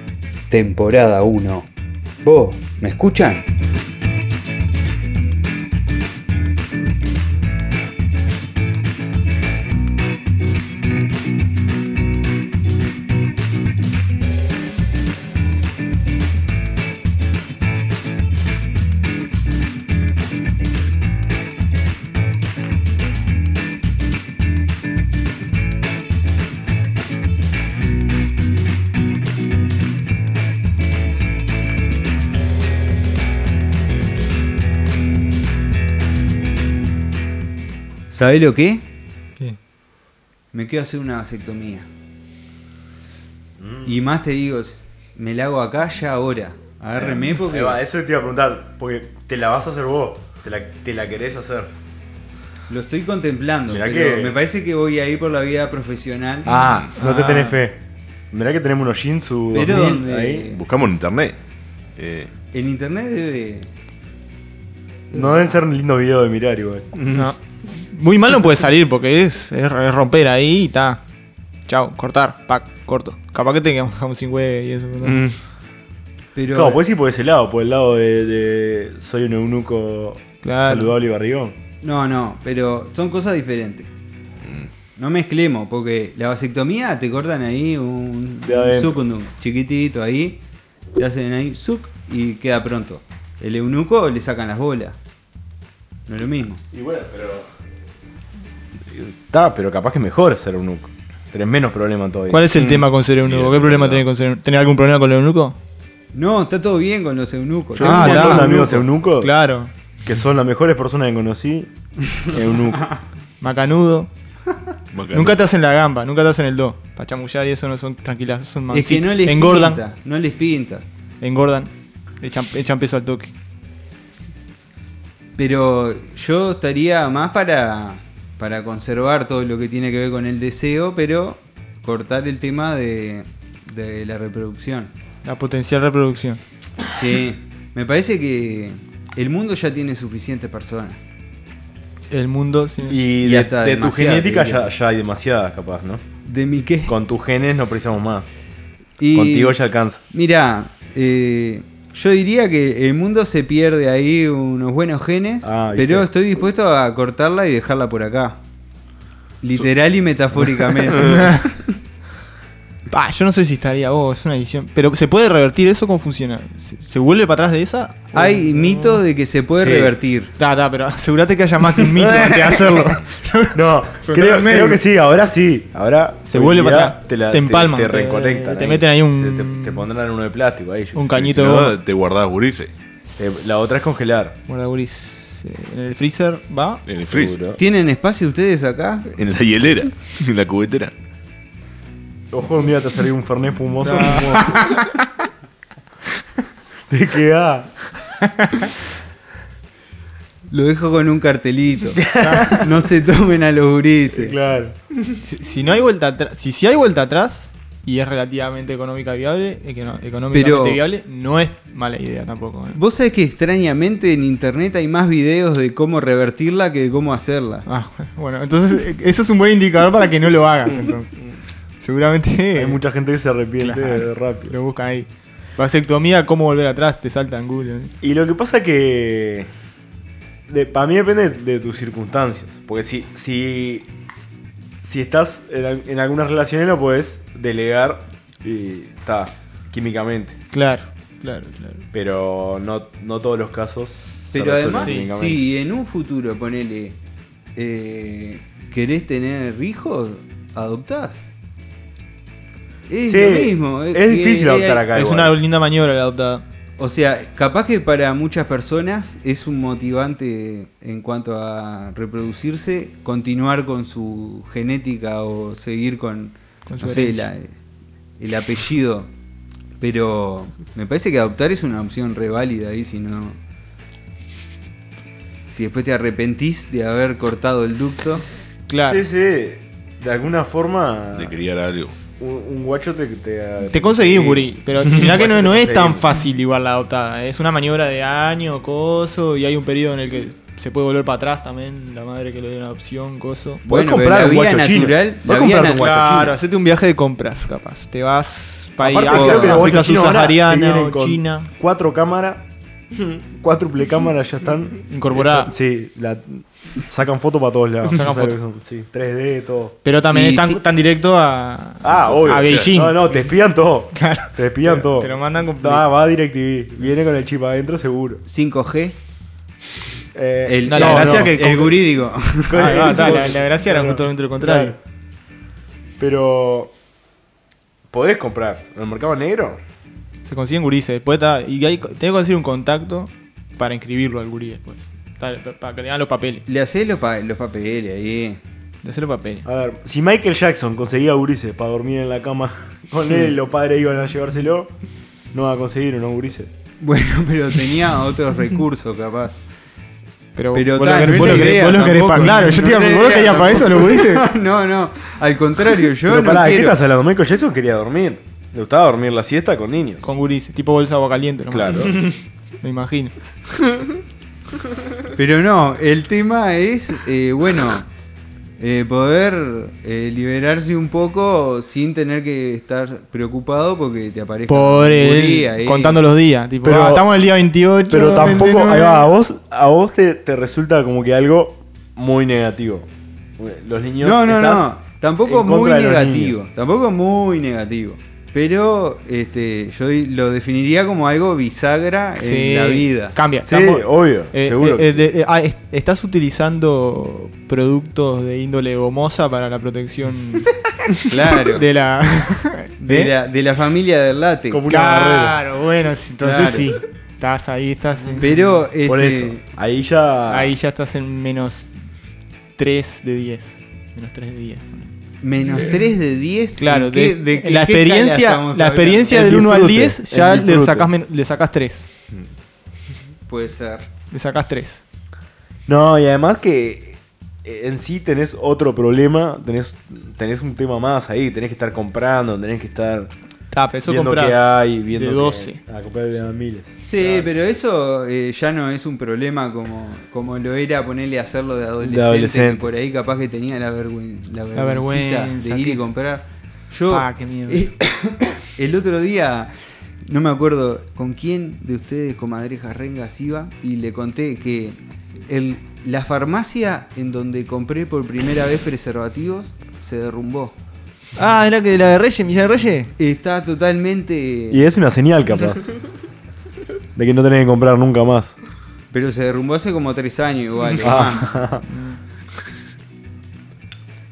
Temporada 1. ¿Vos me escuchan? ¿Sabés lo que? ¿Qué? Me quiero hacer una vasectomía. Y más te digo, me la hago acá ya ahora. Agárreme porque. Ahí va, eso te iba a preguntar, porque te la vas a hacer vos, te la, te la querés hacer. Lo estoy contemplando. Mirá pero que- Me parece que voy a ir por la vida profesional. Ah, no te Ah. tenés fe. Mirá que tenemos unos Shinsu Pero 2000 donde- ahí. Buscamos en internet. Eh, En internet debe. No deben ser un lindo video de mirar igual. No. Muy mal no puede salir porque es, es es romper ahí y está. Chao, cortar, pack, corto. Capaz que te quedamos sin huevo y eso. ¿no? mm, Pero. Claro, puedes ir por ese lado, por el lado de, de soy un eunuco Claro. saludable y barrigón. No, no, pero son cosas diferentes. No mezclemos, porque la vasectomía te cortan ahí un, un sucundum chiquitito ahí, te hacen ahí suc y queda pronto. El eunuco le sacan las bolas. No es lo mismo. Y bueno, pero. Está, pero capaz que es mejor ser eunuco. Tenés menos problemas todavía. ¿Cuál es el tema con ser eunuco? ¿Qué problema tenés con ser eunuco? ¿Tenés algún problema con el eunuco? No, está todo bien con los eunucos. Yo Tengo Ah, un montón de amigos eunucos. Claro. que son las mejores personas que conocí. Eunuco. Macanudo. bacán. Nunca te hacen la gamba, nunca te hacen el do. Para chamullar y eso no son tranquilas, son Es que no les Engordan, pinta. No les pinta. engordan. Echan, echan peso al toque. Pero yo estaría más para, para conservar todo lo que tiene que ver con el deseo, pero cortar el tema de, de la reproducción. La potencial reproducción. Sí, me parece que el mundo ya tiene suficientes personas. El mundo. sí. Y, Y de, hasta de tu genética ya hay demasiadas, capaz, ¿no? ¿De mi qué? Con tus genes no precisamos más. Y- Contigo ya alcanza. Mira, eh, yo diría que el mundo se pierde ahí unos buenos genes, Ah, pero estoy dispuesto a cortarla y dejarla por acá. Literal y metafóricamente. Ah, yo no sé si estaría vos, es una edición. Pero ¿se puede revertir eso? ¿Cómo funciona? ¿Se, se vuelve para atrás de esa? Hay mito de que se puede Sí. revertir. Ta, ta, pero asegúrate que haya más que un mito antes de hacerlo. No, Pero creo, creo que sí, ahora sí. Ahora Se vuelve para atrás. Te, la- Te empalman, Te, te- reconectan. te meten ahí un- Te, te pondrán uno de plástico ahí. Un cañito no, te guardás gurises Eh, La otra es congelar. Guarda, guris. Eh, En el freezer va. en el freezer. ¿Tienen espacio ustedes acá? en la hielera, en la cubetera. Ojo, un día te salió un fernet espumoso. te queda. Lo dejo con un cartelito. no se tomen a los gurises. Claro. Si, si no hay vuelta atrás, si, si hay vuelta atrás y es relativamente económica viable, eh, que no- económicamente Pero- viable, no es mala idea tampoco. eh. Vos sabés que extrañamente en internet hay más videos de cómo revertirla que de cómo hacerla. Ah, bueno, entonces eh, eso es un buen indicador para que no lo hagas. Entonces. Seguramente Hay mucha gente que se arrepiente Claro. rápido. lo buscan ahí. Vasectomía, cómo volver atrás, te salta en Google. ¿eh? Y lo que pasa que. para mí depende de tus circunstancias. Porque si. Si, si estás en, en algunas relaciones lo puedes delegar y está químicamente. Claro, claro, claro. Pero no, no todos los casos. Pero además, si en un futuro, ponele, eh, querés tener hijos, adoptás. Es Sí, lo mismo. es difícil adoptar acá. es igual. una linda maniobra la adoptada. O sea, capaz que para muchas personas es un motivante en cuanto a reproducirse, continuar con su genética o seguir con, Con su no sé, herencia. la- el apellido. Pero me parece que adoptar es una opción re válida ahí, si no... Si después te arrepentís de haber cortado el ducto. Claro. Sí, sí. De alguna forma. De criar algo. Un, un guacho te. Te, Te conseguí un gurí, pero mirá que no, no es tan fácil igual la adoptada. Es una maniobra de año, coso, y hay un periodo en el que se puede volver para atrás también, la madre que le dio una opción, coso. Bueno, comprar pero la un vía natural, la vía natural. guacho Claro, hacete un viaje de compras, capaz. Te vas para Aparte, Asia, África subsahariana o China. Cuatro cámaras, cuádruple cámaras ya están Incorporadas. Sí, la, sacan fotos para todos lados. Sí, 3D, todo. Pero también Y están sí- tan directo a, Ah, obvio. a Beijing. No, no, te espían todo. Claro. Te espían Te- todo. te lo mandan con- Ah, va a DirecTV. Viene con el chip adentro, seguro. 5G. Eh, El, No, la gracia que- el gurí, digo. Ah, está, la, la gracia era justamente lo contrario. Claro. Pero. ¿Podés comprar en el mercado negro? Se consiguen gurises. Después está, y hay, tenés que conseguir un contacto para inscribirlo al gurí después. Para que le hagan los papeles. Le hacés los, pa- los papeles ahí. De hacer los papeles. A ver, si Michael Jackson conseguía gurises para dormir en la cama con él los padres iban a llevárselo, no va a conseguir unos gurises. Bueno, pero tenía otros recursos, capaz. Pero, Pero vos, lo no querés, vos lo vos lo querés tampoco, Claro, no yo te iba la ¿vos lo querías para eso, los gurises? no, no. Al contrario, yo Pero no pará, ¿qué quiero. estás hablando? Michael Jackson quería dormir. Le gustaba dormir la siesta con niños. Con gurises, tipo bolsa de agua caliente. nomás. Claro. Me imagino. Pero no, el tema es, eh, bueno, eh, poder eh, liberarse un poco sin tener que estar preocupado porque te aparezca Por el, ahí. contando los días. Tipo, Pero- ah, estamos en el día 28. Pero tampoco, 29. ahí va, a vos, a vos te, te resulta como que algo muy negativo. Los niños. No, no, no. Tampoco muy negativo. Tampoco muy negativo. Pero este, yo lo definiría como algo bisagra Sí, en la vida. Cambia. Sí, estamos- obvio, Eh, seguro. eh, que eh, de- eh, ah, es- ¿Estás utilizando productos de índole gomosa para la protección Claro. de la. de, la, de la familia del látex. Como una barrera. Claro, bueno, entonces Claro. sí. Estás ahí, estás. en- Pero. Por este, eso. Ahí ya. Ahí ya estás en menos 3 de 10. Menos 3 de 10. Menos 3 de 10. Claro, ¿en qué- de, la experiencia, la experiencia El del 1 al disfrute, 10 ya le sacás, le sacás 3. Puede ser. Le sacás 3. No, y además que eh, en sí tenés otro problema, tenés, tenés un tema más ahí, tenés que estar comprando, tenés que estar Ah, pero eso viendo qué hay, viendo de qué- 12. a comprar de miles. Sí, pero eso eh, ya no es un problema como, como lo era ponerle a hacerlo de adolescente, adolescente. que por ahí capaz que tenía la, vergüen- la, La vergüencita vergüenza, de ir y comprar. Yo Pa, qué miedo. eh, el otro día no me acuerdo con quién de ustedes comadrejas rengas iba y le conté que el, la farmacia en donde compré por primera vez preservativos se derrumbó. Ah, era que la de Reyes, de Reyes. Está totalmente... Y es una señal capaz. de que no tenés que comprar nunca más. Pero se derrumbó hace como tres años igual. Ah,